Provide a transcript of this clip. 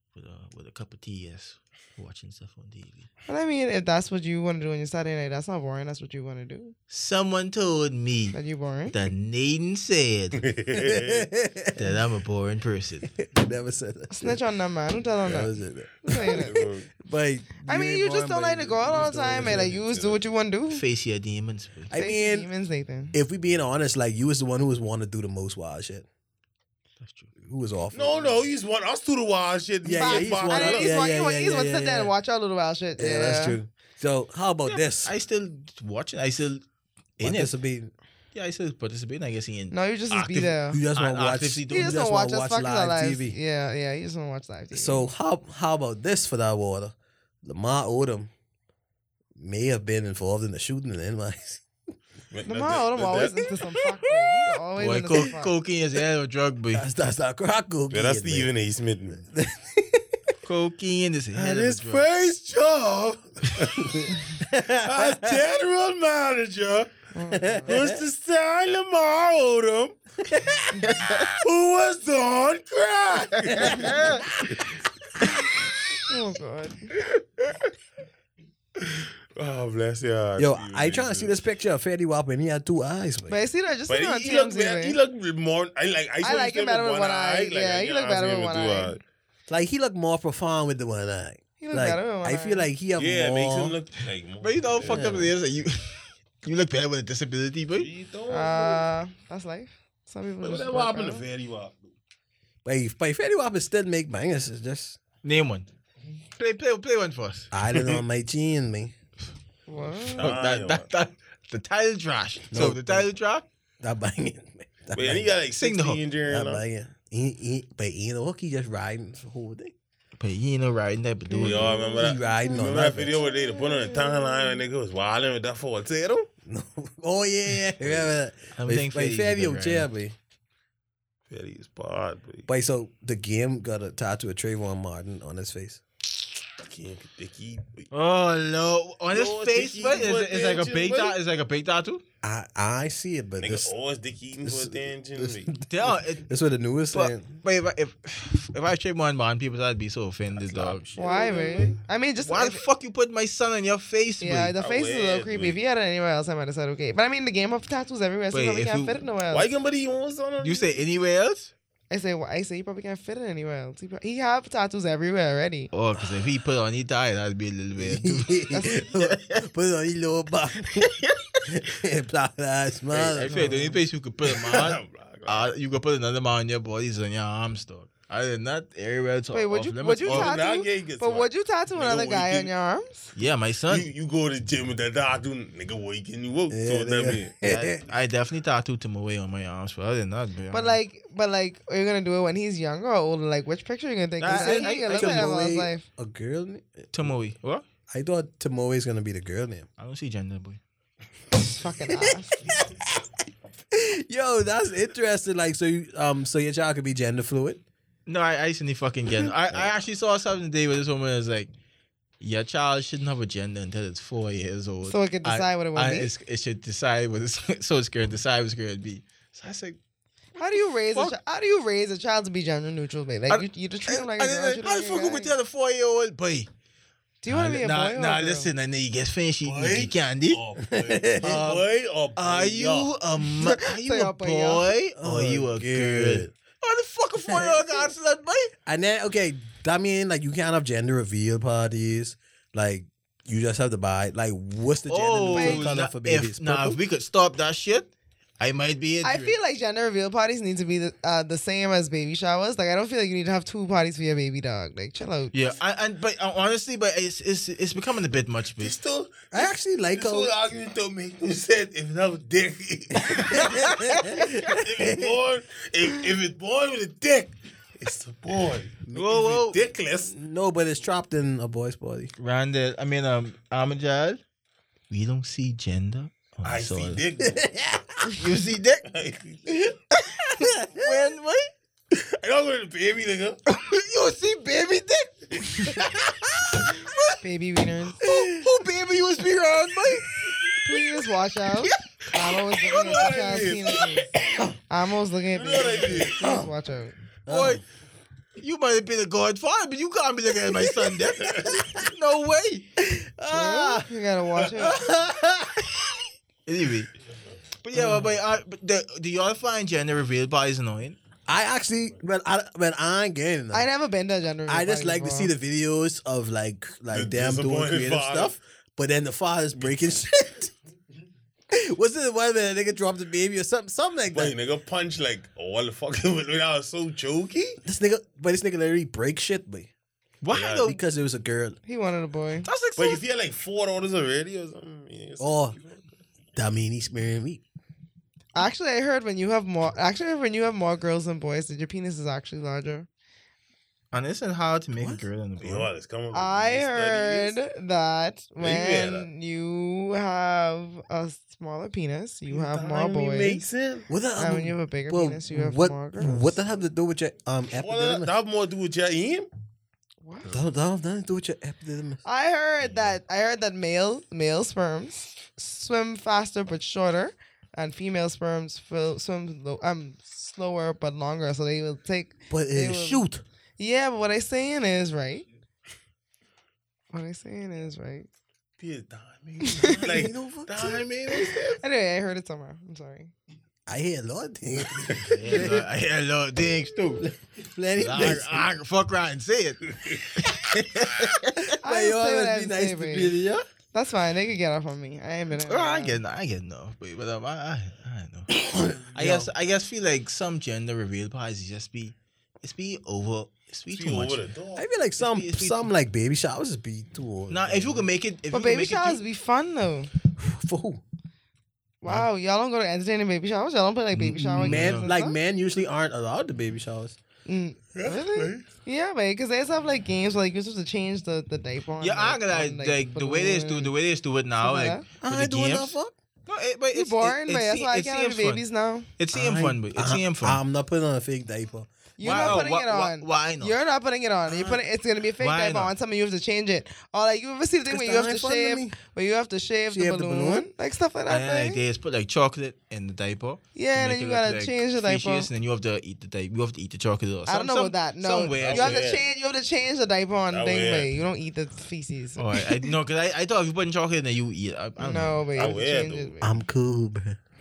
with a with a cup of tea, yes, watching stuff on TV. Well, I mean, if that's what you want to do on your Saturday night, that's not boring. That's what you want to do. Someone told me That you boring? that Nathan said That's that I'm a boring person. Never said that. Snitch on that man. Don't tell on Never that. said that. Who saying that? But I mean, you just ain't don't born, like but to go out you all just the don't time, like man. to Like do you it. just do what you want to do. Face your demons. boy. I Say mean, demons, Nathan. if we being honest, like you was the one who was wanting to do the most wild shit. That's true. Who was off? no, no, he's one. Us to the wild shit. Yeah, yeah, he's Fuck, one fuck, I of yeah, know look. he's yeah, one. yeah, He yeah, he's one. yeah, Sit there yeah. and watch our little wild shit. Yeah, that's true. So how about Yeah, this? I still watching. I still in this it. will be. Yeah, I still participate. I guess in. No, you just just be Active- there. You just want I- to I watch. fifty- You You You just Ah, don't watch want us to fucking watch live live. TV. Yeah, yeah. You just don't watch live TV. So how how about this for that water? Lamar Odom may have been involved in the shooting in NYC. But Lamar that- Odom that- always that- into some fuck. man. He Always Boy, into some co- fuck. cocaine is a drug, boy. That's that's not crack cocaine. Yeah, that's man. Stephen A. Smith. man. cocaine is a hell At of a his drug. first job as general manager was to sign Lamar Odom, who was on crack. Oh god. Oh, bless your heart. Yo, Stevie I trying to see Nicks. this picture of Fetty Wap and he had two eyes. But I But see that just But on he, he look TMZ. better. He man. look more. I like. I, saw like him him better with one eye. Like, Yeah, I he can look honestly better with give one it to eye. her. like he looked more profound with the one eye. He looked Like better with one I feel eye. like he have Yeah, it more. makes him look like. More But you know, fuck Yeah. up it is that you you look better with a disability, but You don't. Uh, that's life. Some people. But just whatever work happened to out. Fetty Wap? but, he, but Fetty Wap is still make bangers. It's just name one. Play play play one for us. island on my chin, me. What? Nah, yo. that, that, that, the title trash. No, so the title trash. That banging. man. That Wait, and he banging. got like Sing the hook. 16 injury. That banging. He, he, but he ain't a hook. He just riding the whole thing. But you ain't no riding that, but We all remember He that. riding on Remember that that video where they they put on the timeline and nigga was wilding with that falsetto? No. Oh yeah, yeah. Remember that? I'm But, thinking but Fabio Cherry. Fetty is bad, but But so the game got a tattoo of Trayvon Martin on his face. can't dicky. Oh no! On his Yo, face, Dickie, but you is, want is like a attention, big buddy? tattoo. Is like a big tattoo. I I see it, but Nigga oh. this always dicky eating this- for attention. this- like, Yeah, it, that's what the newest but, saying. but if I, if if I trade one man, people I'd be so offended, dog. Why, man? I mean, just Why the if- fuck you put my son on your face, Yeah, bro? the I face is a little weird, creepy. but- If he had it anywhere else, I might have said okay. But I mean, the game of tattoos everywhere, so Wait, you probably if can't you- fit it nowhere else. Why somebody wants on You say anywhere else? I say, why I say, you probably can't fit it anywhere else. He, pro- he have tattoos everywhere already. Oh, because if he put on his tie, that'd be a little bit. too- Put it on your lower back. Black lives I matter. feel the only place you could put a man, Uh, uh, you could put another man on your body is on your arms, dog. Other than that, everywhere else. Wait, would off you- would limits. you Oh, tattoo- But would you tattoo Nigga, another what guy you- on your arms? Yeah, my son. You, you go to the gym with that tattoo, nigga waking you up. Yeah, so what that mean? I, nigga. I definitely tattooed him away on my arms, but other than that, bro, But like, but like, are you gonna do it when he's younger or older? Like, which picture are you gonna take? Nah, You say I- I- he can I look can at him all his Timoe- life. A girl name? Tim away. What? I thought Tamoe's gonna be the girl name. I don't see gender, boy. Fucking ass. Yo, that's interesting. Like, so you, um, so your child could be gender fluid. No, I, I seen the fucking gender. I, I actually saw something today where this woman is like, your child shouldn't have a gender until it's four years old. so it could decide what it would I, be. it's, it should decide what it's so it's going to decide what's going to be. So I said, How do you raise a fuck? chi- how do you raise a child to be gender neutral, babe? I- Like you, you just treat him like a I, girl. I, treat him I, I like a fucking guy. with the other four year old boy. Do you want to be a nah, boy or a Nah, girl? listen, and then he gets finished eating Boy? the candy. Oh, boy. Um, boy, oh, boy, Are you a ma- are you Say a up, boy. boy Oh, or you a good. girl? How the fuck a four year old answer that, boy? And then okay, that mean like you can't have gender reveal parties. Like you just have to buy. Like what's the gender Oh, neutral color nah, for babies? Oh, If, nah, Purple? if we could stop that shit, I might be. I into it. feel like gender reveal parties need to be the, uh, the same as baby showers. Like I don't feel like you need to have two parties for your baby dog. Like chill out. Yeah, I, and but uh, honestly, but it's it's it's becoming a bit much. This But still, I actually like this whole how. argument don't make no sense if not with dick. if it's born, if, if it's born with a dick, it's a boy. Whoa, If it's Dickless. no, but it's trapped in a boy's body. Randall, I mean, um, Amajad, we don't see gender. Oh, on I this see all. dick. You see dick? I see dick. when what? I don't go to the baby, nigga. you see baby dick? Baby wieners. who, who baby you was be around, boy? Please watch out. I'm always looking at the child's penises. I'm always looking at You know what I babies. did? Please watch out. Uh, Boy, you might have been a godfather, but you can't be looking at my son dick. no way. Ah. Well, You gotta watch out. anyway, but yeah, but, but, uh, but the, do y'all find gender reveal bodies annoying? I actually, well, I, well, I ain't getting that. I never been to a gender. I reveal just party like to before. see the videos of like like The them doing disappointed creative father. stuff, but then the father's breaking shit. Was it the one where the nigga dropped the baby or something, something like Wait, that? nigga, punch like all the fucking. That was so jokey. This nigga, but this nigga literally break shit, boy, Why Yeah, though? because it was a girl. He wanted a boy. That's like But so if he had like four orders already or something. yeah, it's- Oh, that mean he's marrying me. Actually, I heard when you have more. Actually, when you have more girls than boys, that your penis is actually larger. And this is how to make What? a girl in the Yo, boy. let's come up with I Oh, these heard studies. that Yeah, you heard when you have a smaller penis, you have That more don't even make boys. sense. What the, um, And when you have a bigger well, penis, you have what more girls. what that have to do with your um Well, that, epididymis? that have more to do with your aim. What? That don't- that don't have nothing to do with your epididymis. I heard that I heard that male male sperms swim faster but shorter, and female sperms fil- swim lo- um slower but longer. So they will take. But They uh, will- shoot, Yeah, but what I'm saying is right. What I'm saying is right. Peter, dime Like, You know what? dime me. Anyway, I heard it somewhere. I'm sorry. I hear a lot of things. I hear a lot- I hear a lot of things too. Plenty of I, things. I, I fuck around and say it. But you say what I always be say, nice to babe. Peter, yeah? That's fine. They could get off on me. I ain't been. Well, Oh, I get, I get no, but, but um, I, I, I don't know. I Yo. guess, I guess, feel like some gender reveal parties just be, it's be over, it's be too much. over the door. I feel like some it's be- some like baby showers is be too old. Now, if you can make it, if But you can baby make showers it, be fun though. for who? Wow, y'all don't go to entertaining baby showers. Y'all don't play like baby shower games Men and like stuff? men usually aren't allowed to baby showers. Mm, really? Yeah, man. Because they just have like games where like you're supposed to change the the diaper. On, yeah, I like, can like, on, like, the way they do, the balloon. way they do it now, Something like like with the games. fuck. No, it, but You it's boring, it, it, but that's seem- why I it can't have seems fun. babies now. It's seem fun, but it's seem fun. I'm not putting on a fake diaper. You're Why- not oh, putting why- it on. why- why not? You're not putting it on. You're putting it's gonna be a fake Why diaper not? on something you have to change it. Or like you ever see the thing Cause where that you have ain't to fun to shave me. where you have to shave the Shave the balloon? balloon? Like stuff like And then that. like Right? they just put like chocolate in the diaper. Yeah, and make then you it look, gotta change the diaper. fishiest, And then you have to eat the diaper. You have to eat the chocolate. Or some, I don't know some, about that. No. somewhere. You have to That's weird. change you have to change the diaper on the That's thing, weird. babe. You don't eat the feces. All right, I, no, cause I, I thought if you put in chocolate, then you eat. it. I, I don't know. No, babe. you That's have to weird, change it, though. babe. I'm cool, bro.